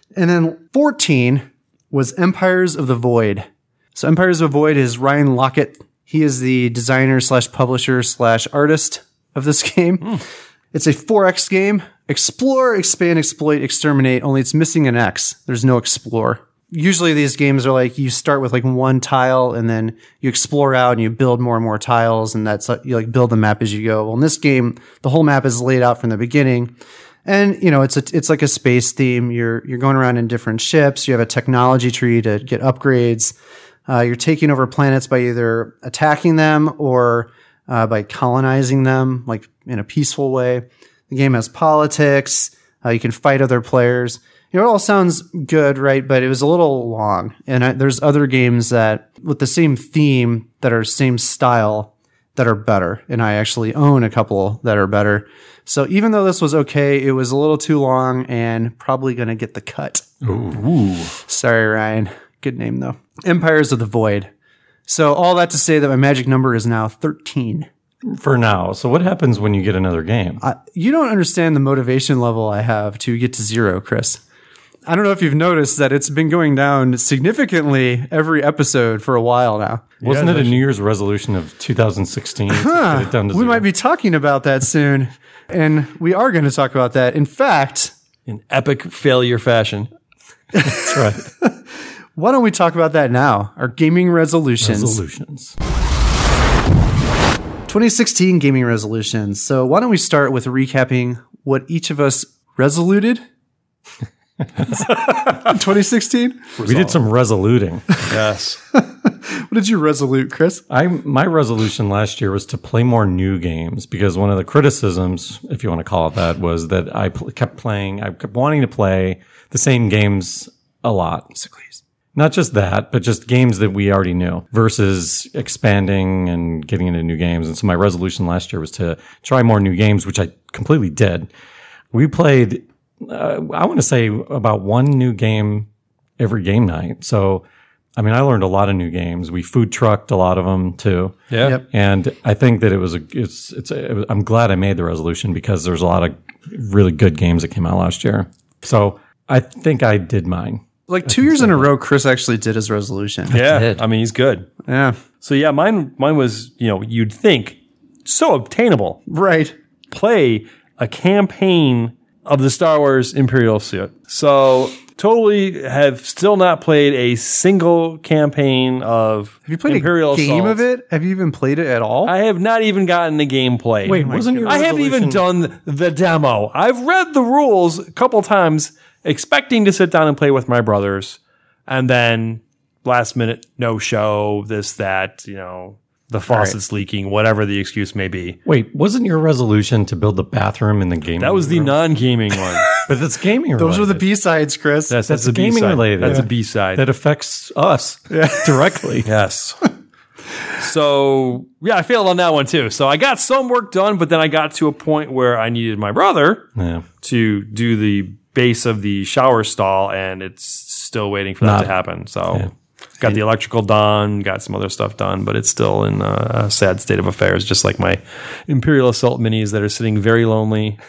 And then 14 was Empires of the Void. So Empires of the Void is Ryan Lockett. He is the designer slash publisher slash artist of this game. It's a 4X game. Explore, expand, exploit, exterminate, only it's missing an X. There's no explore. Usually these games are like you start with like one tile and then you explore out and you build more and more tiles and that's like you like build the map as you go. Well, in this game, the whole map is laid out from the beginning and you know it's a, it's like a space theme. You're you're going around in different ships. You have a technology tree to get upgrades. Uh, you're taking over planets by either attacking them or uh, by colonizing them, like in a peaceful way. The game has politics. Uh, you can fight other players. You know, it all sounds good, right? But it was a little long, and I, there's other games that with the same theme that are same style that are better. And I actually own a couple that are better. So even though this was okay, it was a little too long and probably going to get the cut. Sorry, Ryan. Good name, though. Empires of the Void. So all that to say that my magic number is now 13. For now. So what happens when you get another game? You don't understand the motivation level I have to get to zero, Chris. I don't know if you've noticed that it's been going down significantly every episode for a while now. Wasn't it a New Year's resolution of 2016? to get it down to We zero? might be talking about that soon. and we are going to talk about that. In fact, in epic failure fashion. That's right. why don't we talk about that now? Our gaming resolutions. Resolutions. 2016 gaming resolutions. So why don't we start with recapping what each of us resoluted? in 2016? We did some resoluting. Yes. What did you resolute, Chris? I my resolution last year was to play more new games because one of the criticisms, if you want to call it that, was that I pl- kept playing, I kept wanting to play the same games a lot. Not just that, but just games that we already knew versus expanding and getting into new games. And so my resolution last year was to try more new games, which I completely did. We played, uh, I want to say about one new game every game night. So, I mean, I learned a lot of new games. We food trucked a lot of them too. Yeah. Yep. And I think that it was a, it's, it's, a, I'm glad I made the resolution because there's a lot of really good games that came out last year. So I think I did mine. Like two years in a row, Chris actually did his resolution. Yeah. I mean, he's good. Yeah. So yeah, mine mine was, you know, you'd think so obtainable. Right. Play a campaign of the Star Wars Imperial suit. So totally have still not played a single campaign of Have you played Imperial a game Assault. of it? Have you even played it at all? I have not even gotten the game played. Wait, wasn't your Oh I haven't even resolution- done the demo. I've read the rules a couple times, expecting to sit down and play with my brothers, and then last minute no show, this that, you know, the faucets leaking, whatever the excuse may be. Wait, wasn't your resolution to build the bathroom in the game? That was the non-gaming one. but that's gaming. Those were the related. B sides, Chris. Yes, that's, That's the gaming B-side. related. That's Yeah. a B-side. that affects us directly. Yes. so yeah, I failed on that one too. So I got some work done, but then I got to a point where I needed my brother Yeah. to do the base of the shower stall, and it's still waiting for that Not- to happen. So got the electrical done, got some other stuff done, but it's still in a, a sad state of affairs, just like my Imperial Assault minis that are sitting very lonely